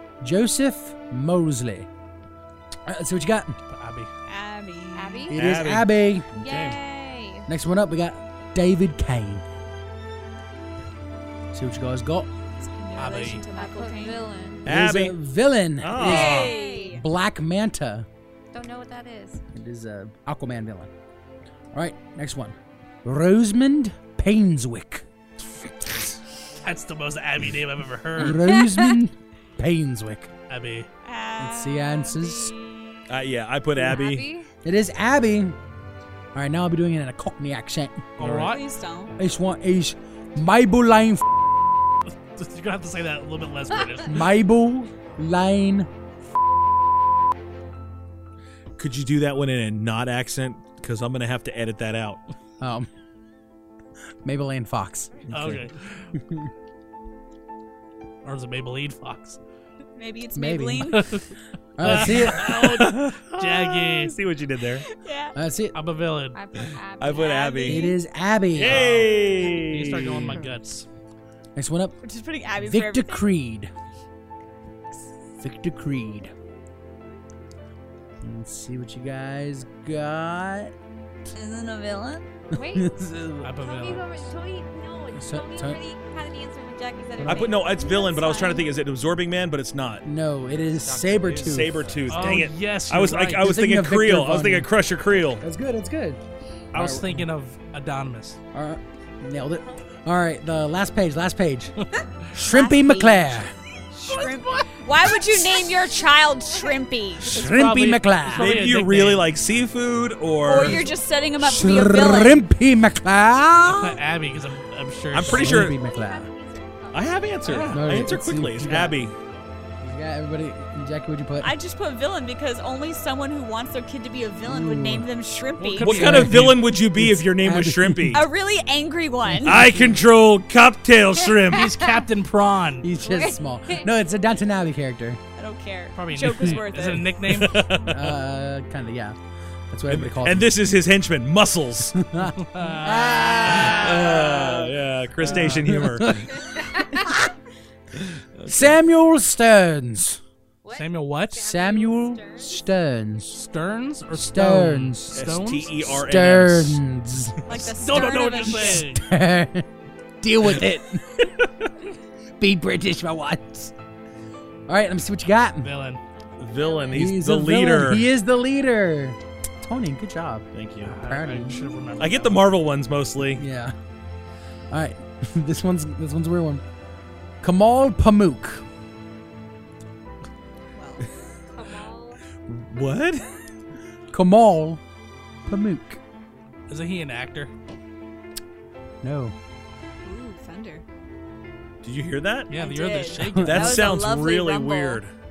Joseph Mosley. All right, let's see what you got. But Abby. Abby. Abby. It is Abby. Abby. Yay. Next one up, we got David Kane. See what you guys got. In relation to I Michael put Caine. villain. He's a Abby. villain. Ah. Hey! Black Manta. Don't know what that is. It is a Aquaman villain. All right, next one. Rosamund Painswick. That's the most Abby name I've ever Hmm. heard. Rosamund Painswick. Abby. Let's see answers. Uh, yeah, I put Abby. It is Abby. All right, now I'll be doing it in a Cockney accent. All right. Please don't. This one is Mabel Lane. You're going to have to say that a little bit less British. Mabel Lane. Could you do that one in a not accent? Because I'm gonna have to edit that out. Um, Mabel Lane Fox. okay. or is it Maybelline Fox? Maybe it's Maybe. Maybelline. All right, let's see it. Ouch. I Jaggy. see what you did there. yeah. That's it. I'm a villain. I put Abby. I put Abby. It is Abby. Hey! You start going with my guts. Next one up. We're just putting Abby for Victor everything. Creed. Victor Creed. Let's see what you guys got. Isn't a villain? Wait. This is- I'm a Tony, villain. already- Tony, no. So- Tony Tony- already had an answer when Jackie said it. I put no. It's villain, but I was That's trying to fine. think. Is it absorbing man? But it's not. no, it is Dr. Sabretooth. Tooth. Saber tooth. Oh, Dang it. yes. I was you're like, right. I was You're thinking thinking, of Victor Creel. I was Von- thinking Crusher Creel. That's good. That's good. I was thinking of Adonis. All right, nailed it. All right, the last page. Last page. Shrimpy McClare. Shrimp. Why would you name your child Shrimpy? Shrimpy probably- McClare. Probably Maybe a you nickname. really like seafood, or, Or you're just setting him up to be a villain. Shrimpy McClare. Not Abby, because I'm, I'm sure. I'm she- pretty sure- Shrimpy McClare. I have answered. No, I answer it's- you- quickly. Ah. It's you got it. Abby. Yeah, everybody. Jackie, what'd you put? I just put villain because only someone who wants their kid to be a villain would name them Shrimpy. Well, What It's kind of Abby. villain would you be It's if your name was Abby. Shrimpy? a really angry one. I control cocktail shrimp. He's Captain Prawn. He's just small. No, it's a Downton Abbey character. I don't care. Probably a Joke was nickname. worth Is it a it. nickname? Uh, kind of, yeah. That's what everybody calls and him. this is his henchman, Muscles. Uh, yeah, crustacean humor. Samuel Stearns. What? Samuel what? Samuel Stearns? Stearns. Stearns or Stearns. Stones? Stones? S T E R N S. Stearns. Like the Don't stern know what of a you're saying. Deal with it. Be British for once. All right, let me see what you got. Villain. Villain. He's, a the villain. leader. He is the leader. Tony, good job. Thank you. Apparently. I, I should have remembered. I get the that Marvel ones mostly. Yeah. All right, this one's this one's a weird one. Kamal Pamuk. Kamal. What? Kamal Pamuk. one. Isn't he an actor? No. Ooh, thunder. Did you hear that? Yeah, I you're the did. shaking. That, That was a sounds lovely really rumble. weird.